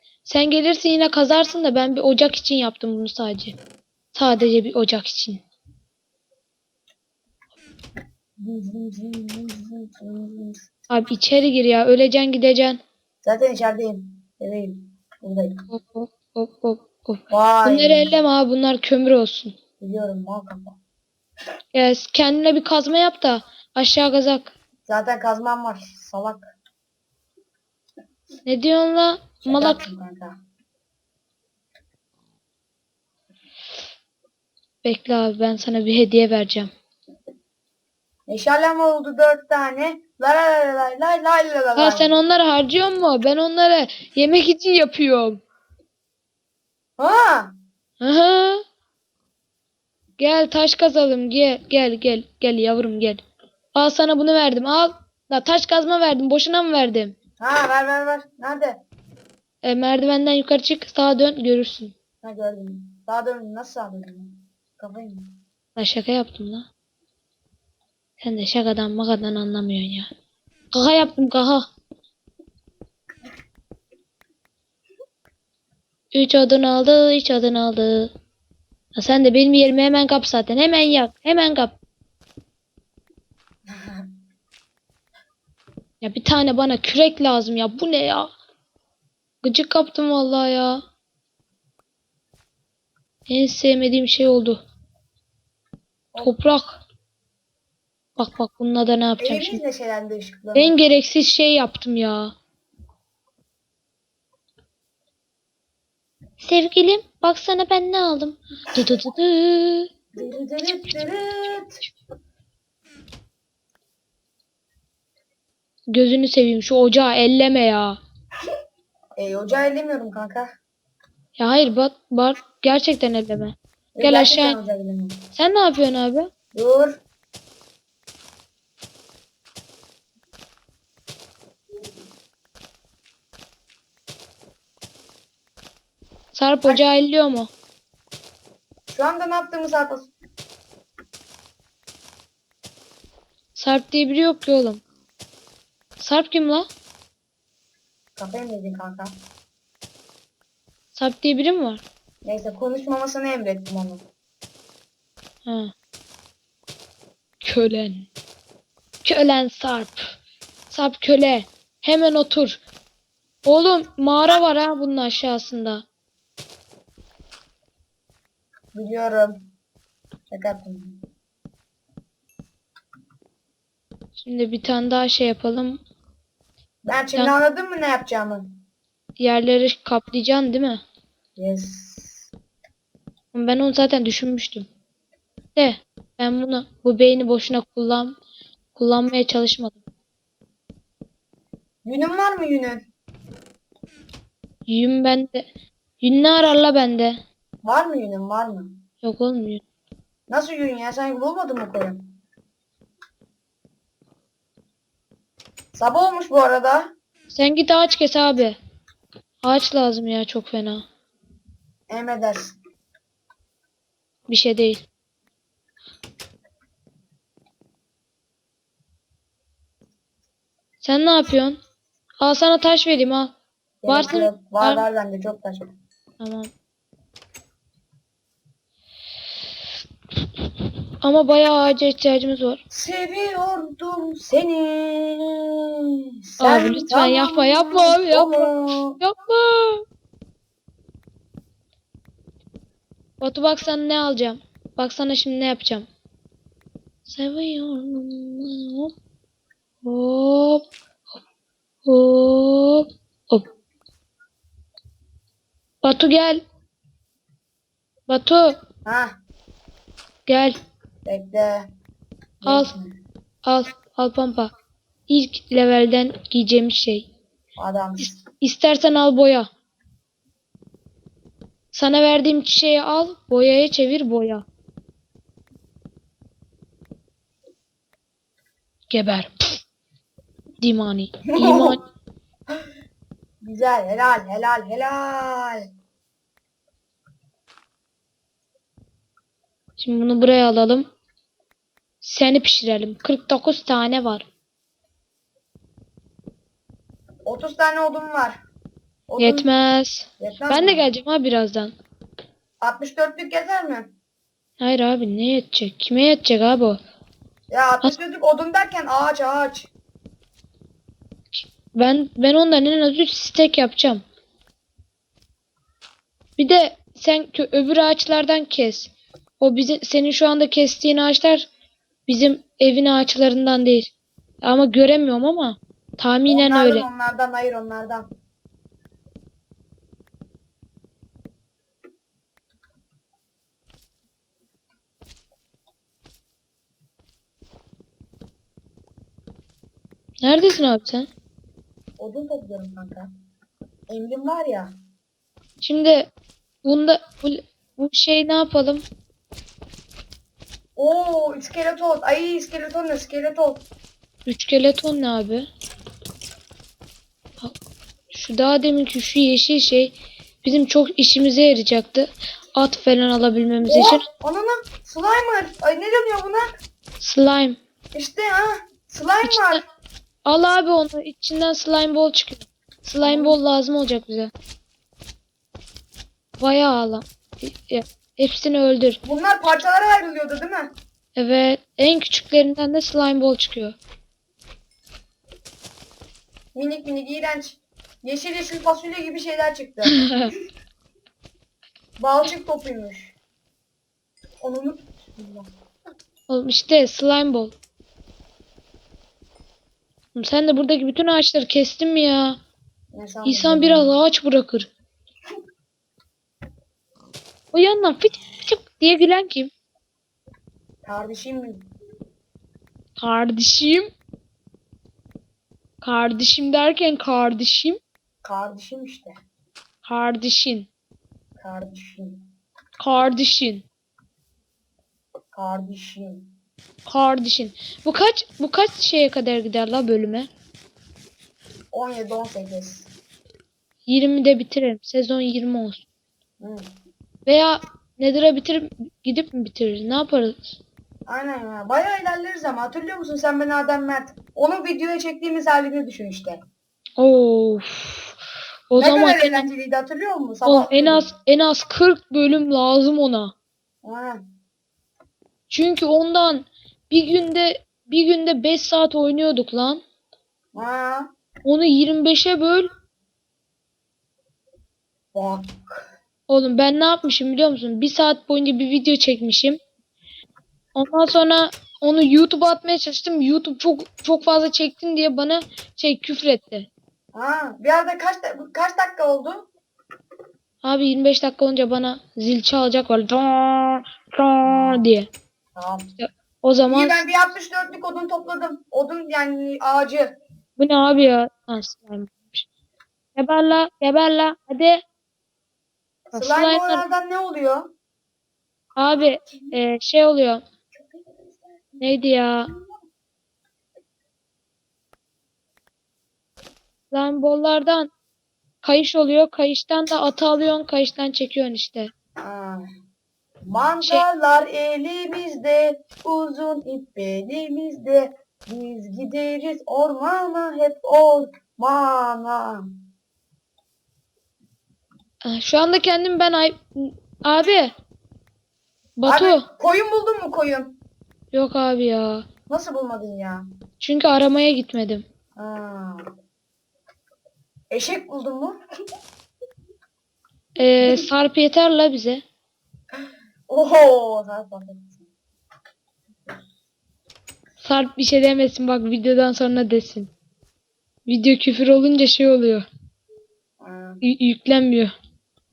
Sen gelirsin yine kazarsın da ben bir ocak için yaptım bunu sadece. Sadece bir ocak için. Abi içeri gir ya. Öleceksin gideceksin. Zaten içerideyim. Eveyim. Buradayım. Hop hop hop hop hop. Vay. Bunları elleme abi. Bunlar kömür olsun. Biliyorum mal kafa. Ya kendine bir kazma yap da aşağı kazak. Zaten kazmam var. Salak. Ne diyorsun la? Şaka Malak. yaptım kanka. Bekle abi ben sana bir hediye vereceğim. Meşalem oldu dört tane. Lay lay lay lay lay lay lay. Ha sen onları harcıyor mu? Ben onları yemek için yapıyorum. Ha. Aha. Gel taş kazalım. Gel gel gel gel yavrum gel. Al sana bunu verdim. Al. La taş kazma verdim. Boşuna mı verdim? Ha ver ver ver. Nerede? E, merdivenden yukarı çık. Sağa dön görürsün. Ha gördüm. Daha dön nasıl sağ döndüm? Kafayı mı? La şaka yaptım la. Sen de şakadan makadan anlamıyorsun ya. Kaka yaptım kaka. Üç odun aldı, üç odun aldı. Ha, sen de benim yerimi hemen kap zaten. Hemen yak. Hemen kap. Ya bir tane bana kürek lazım ya. Bu ne ya? Gıcık kaptım vallahi ya. En sevmediğim şey oldu. Toprak. Bak bak bununla da ne yapacağım Evimiz şimdi. neşelendi ışıkla. En gereksiz şey yaptım ya. Sevgilim baksana ben ne aldım. Dı dı dı dı. Dırı dırı dırıt. Gözünü seveyim şu ocağı elleme ya. E, ocağı ellemiyorum kanka. Ya hayır bak bak gerçekten elleme. Gel gerçekten aşağı. Sen ne yapıyorsun abi? Dur. Sarp ocağı elliyor mu? Şu anda ne yaptığımız haklısın. Sarp diye biri yok ki oğlum. Sarp kim la? Kafayı mı yedin kanka? Sarp diye biri mi var? Neyse konuşmamasını emrettim onu. Ha. Kölen. Kölen Sarp. Sarp köle. Hemen otur. Oğlum mağara var ha bunun aşağısında. Biliyorum. Şaka yaptım. Şimdi bir tane daha şey yapalım. Ben şimdi Ya- anladın mı ne yapacağımı? Yerleri kaplayacaksın değil mi? Yes. Ben onu zaten düşünmüştüm. De ben bunu bu beyni boşuna kullan kullanmaya çalışmadım. Yünün var mı yünün? Yün bende. Yün ne arar la bende? Var mı yünün var mı? Yok yün. Nasıl yün ya? Sen bulmadın mı koyun? Sabah olmuş bu arada. Sen git ağaç kes abi. Ağaç lazım ya çok fena. Emredersin. Bir şey değil. Sen ne yapıyorsun? Al sana taş vereyim al. Varsın. Var Var. var bende çok taş. Tamam. Ama bayağı ağaca ihtiyacımız var. Seviyordum seni. Abi lütfen yapma, yapma abi, yapma. Yapma. Batu bak sana ne alacağım. Bak sana şimdi ne yapacağım. Seviyorum. Hop. Hop. Hop. Batu gel. Batu Ha gel. bekle. Al. Al. Al pampa. İlk levelden giyeceğimiz şey. Adam. İstersen al boya. Sana verdiğim çiçeği al, boyaya çevir boya. Geber. Dimani. Dimani. Güzel helal helal helal. Şimdi bunu buraya alalım. Seni pişirelim. 49 tane var. 30 tane odun var. Odun Yetmez. yetmez Ben de mi? geleceğim ha birazdan. 64'lük yeter mi? Hayır abi ne yetecek? Kime yetecek abi o? Ya 64'lük odun derken ağaç ağaç. Ben ben ondan en az 3 stek yapacağım. Bir de sen kö- öbür ağaçlardan kes. O bizim senin şu anda kestiğin ağaçlar bizim evin ağaçlarından değil. Ama göremiyorum ama tahminen onlardan öyle. onlardan hayır onlardan. Neredesin abi sen? Odun topluyorum kanka. Emrim var ya. Şimdi bunda bu, bu şey ne yapalım? Oo iskeleton. Ay iskeleton ne iskeleton. Üçkeleton ne abi? Şu daha deminki şu yeşil şey bizim çok işimize yarayacaktı. At falan alabilmemiz için. Oh anana slimer. Ay ne deniyor buna? Slime. İşte ha. Slime İşte- var. Al abi onu. İçinden slime ball çıkıyor. Slime ball lazım olacak bize. Bayağı. Ya, Hepsini öldür. Bunlar parçalara ayrılıyordu değil mi? Evet. En küçüklerinden de slime ball çıkıyor. Minik minik iğrenç. Yeşil yeşil fasulye gibi şeyler çıktı. Balçık topuymuş. Onu Oğlum işte slime ball. Sen de buradaki bütün ağaçları kestin mi ya? İnsan canım? biraz ağaç bırakır. O yandan fit fit diye gülen kim? Kardeşim mi? Kardeşim. Kardeşim derken kardeşim. Kardeşim işte. Kardeşin. Kardeşim. Kardeşin. Kardeşim. Kardeşin. Bu kaç bu kaç şeye kadar gider la bölüme? 17 18. 20'de bitirelim. Sezon 20 olsun. Hı. Veya Nether'a bitirip gidip mi bitiririz? Ne yaparız? Aynen ya. Bayağı ilerleriz ama hatırlıyor musun sen ben Adem Mert? Onu videoya çektiğimiz halini düşün işte. Of. O ne zaman kadar en, eğlenceliydi hatırlıyor musun? Sabah en az en az 40 bölüm lazım ona. Aynen. Çünkü ondan bir günde bir günde 5 saat oynuyorduk lan. Ha. Onu 25'e böl. Bak. Oğlum ben ne yapmışım biliyor musun? Bir saat boyunca bir video çekmişim. Ondan sonra onu YouTube'a atmaya çalıştım. YouTube çok çok fazla çektin diye bana şey küfretti. Ha. Bir arada kaç kaç dakika oldu? Abi 25 dakika olunca bana zil çalacak var. Diye. Tamam. O zaman İyi ben bir 64'lük odun topladım. Odun yani ağacı. bu ne abi ya? Ha, slime'mış. Geber la, geber la. Hadi. Ha, Slime slime'lar- onlardan ne oluyor? Abi e, şey oluyor. Neydi ya? Slime ball'lardan kayış oluyor. Kayıştan da atı alıyorsun. Kayıştan çekiyorsun işte. Ha. Mantarlar elimizde, uzun ip belimizde. Biz gideriz ormana, hep ormana. Şu anda kendim ben ay abi Batu Abi koyun buldun mu koyun? yok abi ya. Nasıl bulmadın ya? Çünkü aramaya gitmedim. Ha. Eşek buldun mu? Ee, Sarp yeter la bize. Oho. Sarp bir şey demesin bak videodan sonra desin. Video küfür olunca şey oluyor. Y- yüklenmiyor.